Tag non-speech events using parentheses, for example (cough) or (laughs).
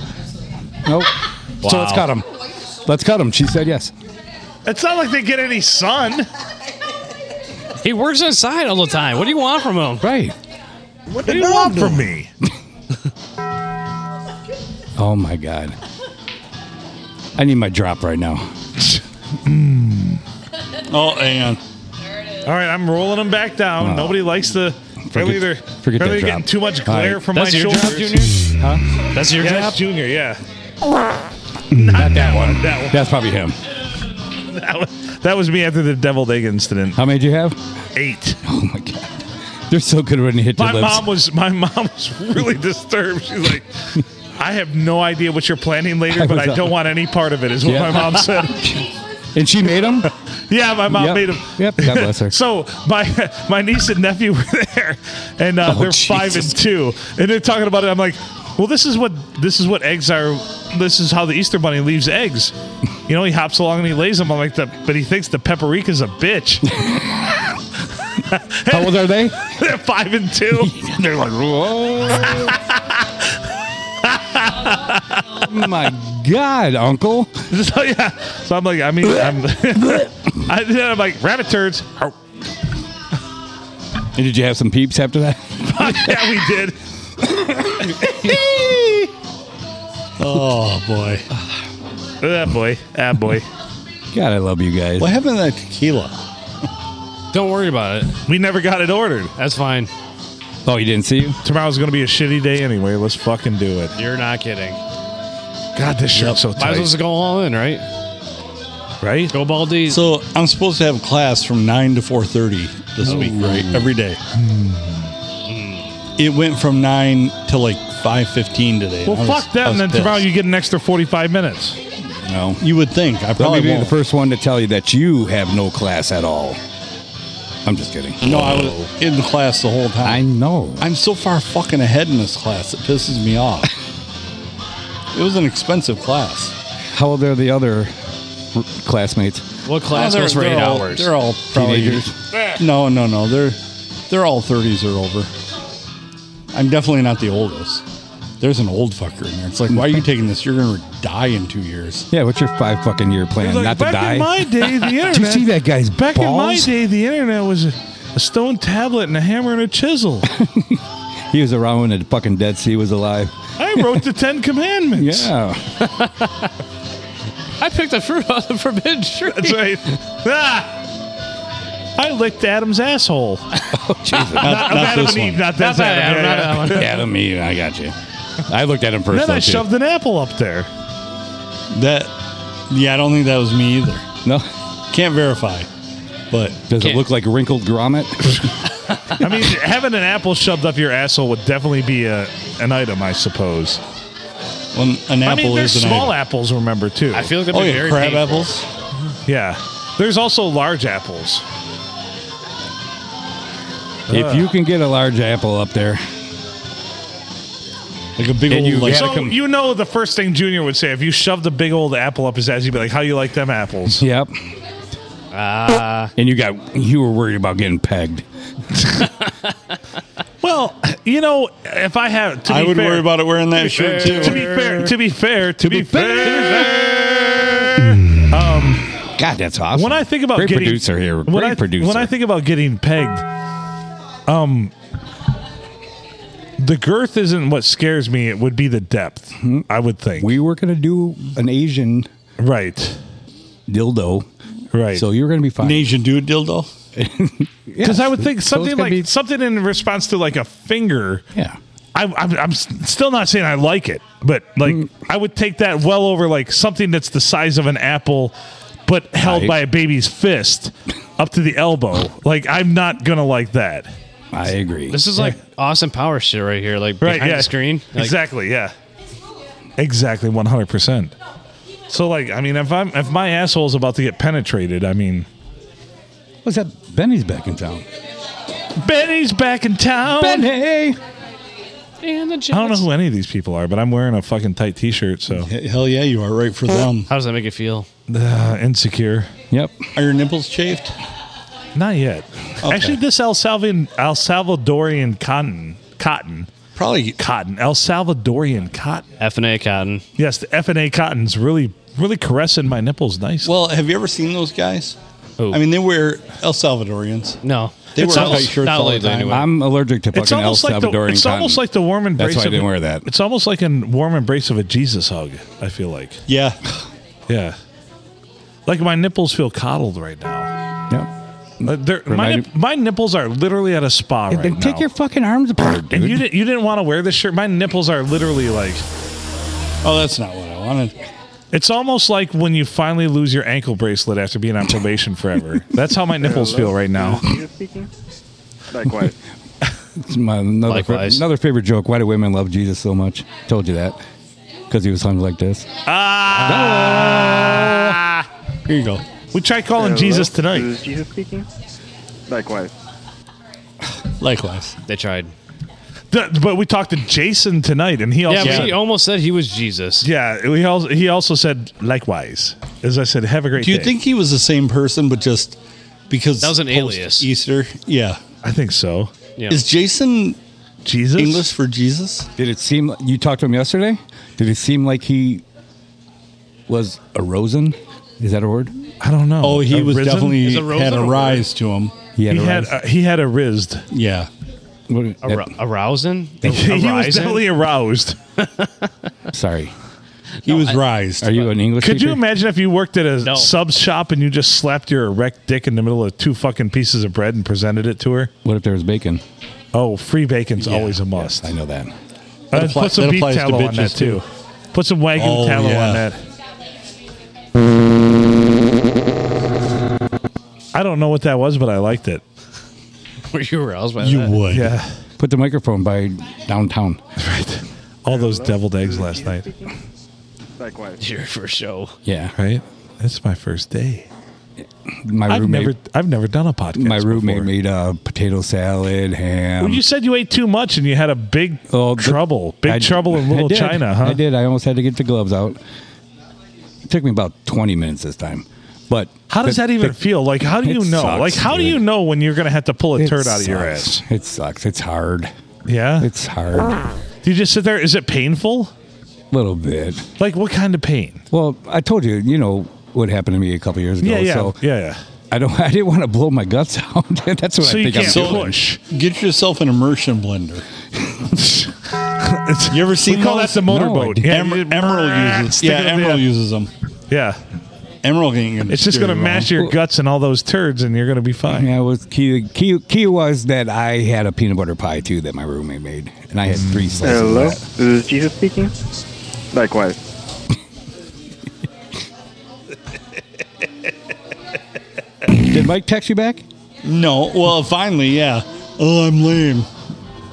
Nope. So let's cut him. Let's cut him. She said yes. It's not like they get any sun. He works inside all the time. What do you want from him? Right. What do you want from me? Oh my god. I need my drop right now. oh, and All right, I'm rolling them back down. No. Nobody likes the. Apparently, they're forget apparently that getting drop. too much glare right. from That's my your shoulders. job, Junior. Huh? That's your Yeah, job. that's Junior. Yeah. Not that one. That one. (laughs) That's probably him. That was, that was me after the deviled egg incident. How many do you have? Eight. (laughs) Oh my god. They're so good when you hit My your lips. mom was my (laughs) mom was really disturbed. She's like, I have no idea what you're planning later, I but was, I don't uh, want any part of it. Is what my Yeah. mom said. and she made them? yeah, my mom Yep. made him. Yep, God bless (laughs) her. so my my niece and nephew (laughs) were there, and uh, Oh, they're five Jesus. and two, and they're talking about it. I'm like, well, this is what this is what eggs are. This is how the Easter Bunny leaves eggs. You know, he hops along and he lays them. I'm like, the, but he thinks the paprika's a bitch. (laughs) How old are they? they're five and two. (laughs) (laughs) They're like, (laughs) whoa. Oh my god, uncle. So yeah, so I'm like, I mean, I'm, (laughs) I, (laughs) then I'm like rabbit turds. Ow. And did you have some peeps after that? (laughs) yeah, we did. oh boy, Ah boy, ah boy. God, I love you guys. what happened to that tequila? Don't worry about it. We never got it ordered. That's fine. Oh, you didn't see you? Tomorrow's gonna be a shitty day anyway. Let's fucking do it. You're not kidding. God, this shirt's so Might as tight, well just go all in, right? right? Go Baldies. So I'm supposed to have class from nine to four thirty this week, right? Every day. It went from nine to like five fifteen today. and Well, I was- fuck I that, was and then tomorrow pissed. you get an extra 45 minutes. No. You would think I Let me probably be won't. the first one to tell you that you have no class at all. I'm just kidding. No, I was in class the whole I time. know. I'm so far fucking ahead in this class. It pisses me off. it was an expensive class. How old are the other r- classmates? what class Oh, goes for eight all, hours? They're all probably Teenagers? No, no, no. They're they're all thirties or over. I'm definitely not the oldest. There's an old fucker in there. It's like, why are you taking this? You're gonna die in two years. Yeah, what's your five fucking year plan? Like, Not to back die? in my day, (laughs) the internet. Do you see that guy's Back in my balls? day, the internet was a, a stone tablet and a hammer and a chisel. He was around when the fucking Dead Sea was alive. Oh, I wrote the Ten Commandments. (laughs) Yeah. I picked a fruit on the forbidden (laughs) tree. That's right. (laughs) Ah! I licked Adam's asshole. Not, Of not Adam this and Eve, one. not this Not that Adam. Adam, Yeah, not yeah. that one. Adam, me, I got you. I looked at him first. Then though, I too. shoved an apple up there. That yeah, I don't think that was me either. No. Can't verify. But Does it Can't- look like wrinkled grommet? (laughs) I mean, (laughs) having an apple shoved up your asshole would definitely be a an item, I suppose. when an I apple mean, there's is an small apple. apples, remember too. I feel like that'd Oh be yeah, very crab painful. apples. yeah. There's also large apples. if you can get a large apple up there, Like a big And old you- like yeah. So you know the first thing Junior would say if you shoved a big old apple up his ass, you'd be like, "How you like them apples?" yep. Uh, and you got you were worried about getting pegged. (laughs) Well, you know, if I had, to I be would fair- worry about it wearing that shirt To too. be fair, to be fair, to, be, be fair. fair. God, that's awesome. When I think about great getting producer here, when great I, producer. When I think about getting pegged, um, the girth isn't what scares me. It would be the depth. I would think. we were gonna do an Asian right. dildo, Right. so you're gonna be An fine. Asian dude dildo. Because I would think So it's something gonna like be- something in response to like a finger. yeah. I, I'm, I'm s- still not saying I Mm. like it, but like I would take that well over like something that's the size of an apple but held Right. by a baby's fist up to the elbow. Like I'm not gonna like that. I agree. This is like awesome power shit right here, like Right? behind yeah. the screen. Like, exactly. Yeah. Exactly. One hundred percent. So like, I mean, if I'm if my asshole's about to get penetrated, I mean, What's that? Benny's back in town. Benny's back in town. Benny! And the I don't know who any of these people are, but I'm wearing a fucking tight T-shirt, so H- Hell yeah, you are right for them. How does that make you feel? uh, insecure. Yep. Are your nipples chafed? Not yet. Actually, this El Salvadorian, El Salvadorian cotton, cotton, Probably. cotton, El Salvadorian cotton. F and A cotton. Yes, the F and A cotton's really, really caressing my nipples nice. Well, have you ever seen those guys? Who? I mean, they were El Salvadorians. No. They It's were almost- tight shirts not all the lately time. anyway. I'm allergic to it's fucking El almost like the, Salvadorian it's almost cotton. like the warm embrace. That's why I of didn't a- wear that. It's almost like a warm embrace of a Jesus hug. I feel like, Yeah. yeah, like my nipples feel coddled right now. Yep. Uh, they're- my, Remind- nip- my nipples are literally at a spa right Then now. take your fucking arms apart, dude. and you didn't you didn't want to wear this shirt. My nipples are literally like Oh, that's not what I wanted. It's almost like when you finally lose your ankle bracelet after being on probation forever. That's how my nipples feel right now. Likewise. It's my- another, fa- Likewise. another favorite joke. Why do women love Jesus so much? Told you that. Because he was hung like this. Ah! Here you go. We tried calling (laughs) Hello, Jesus This tonight. is Jesus speaking. Likewise. Likewise. They tried. Th- But we talked to Jason tonight, and he also Yeah, but he said, almost said he was Jesus. yeah, Oh, he also, he also said likewise. As I said, have a great Do you day. think he was the same person, but just because That was an alias. Easter? Yeah. I think so. Yeah. Is Jason Jesus? English for Jesus? Did it seem like you talked to him yesterday? Did it seem like he was a rosen? Is that a word? I don't know. Oh, he A was risen? definitely Is a rose had on a a rise to him. He He a had rise? uh, he had aroused. Yeah. What- yep. Ar- arousing? (laughs) he was Arising? definitely aroused. Sorry. He was rised. Are you an English Could you teacher? imagine if you worked at a No. sub shop and you just slapped your erect dick in the middle of two fucking pieces of bread and presented it to her? What if there was bacon? Oh, free bacon's always a must. I know that. Uh, apply- put some that beef applies to tallow on bitches, that too. too. Put some wagyu Oh, tallow yeah. on that. I don't know what that was, but I liked (laughs) it. Were you aroused by You that? would. Yeah, Put the microphone by downtown. right. All those Hello, deviled this eggs is last Jesus night. speaking. Likewise. Your first show. Yeah. Right. That's my first day. My I've roommate. never, I've never done a podcast. my roommate before. made uh, potato salad, ham. Well, you said you ate too much and you had a big Oh, the- trouble, big I- trouble in I Little did. China, huh? I did. I almost had to get the gloves out. It took me about 20 minutes this time. But How does that even feel? Like, how do It you know? sucks, like, how do dude. you know when you're going to have to pull a It turd out of your sucks. ass? It sucks. It's hard. Yeah. It's hard. A do you just sit there? Is it painful? little bit. Like, what kind of pain? Well, I told you, you know what happened to me a couple years ago. yeah, yeah, So yeah, yeah. I don't. (laughs) I didn't want to blow my guts out. (laughs) That's what So I you think can't I'm So- doing. push. Get yourself an immersion blender. It's- You ever seen we call those? that the motorboat? No, yeah, Emer- you- Emerald uses. stick Yeah, it in Emerald the- uses them. Yeah, Emerald ain't gonna it's just steer going to you mash wrong. your guts and all those turds, and you're going to be fine. Yeah, it was key, key. Key was that I had a peanut butter pie too that my roommate made, and I had three slices. Hello. Of that. This is Jesus speaking. Likewise. Did Mike text you back? No. Well, finally, yeah. Oh, I'm lame.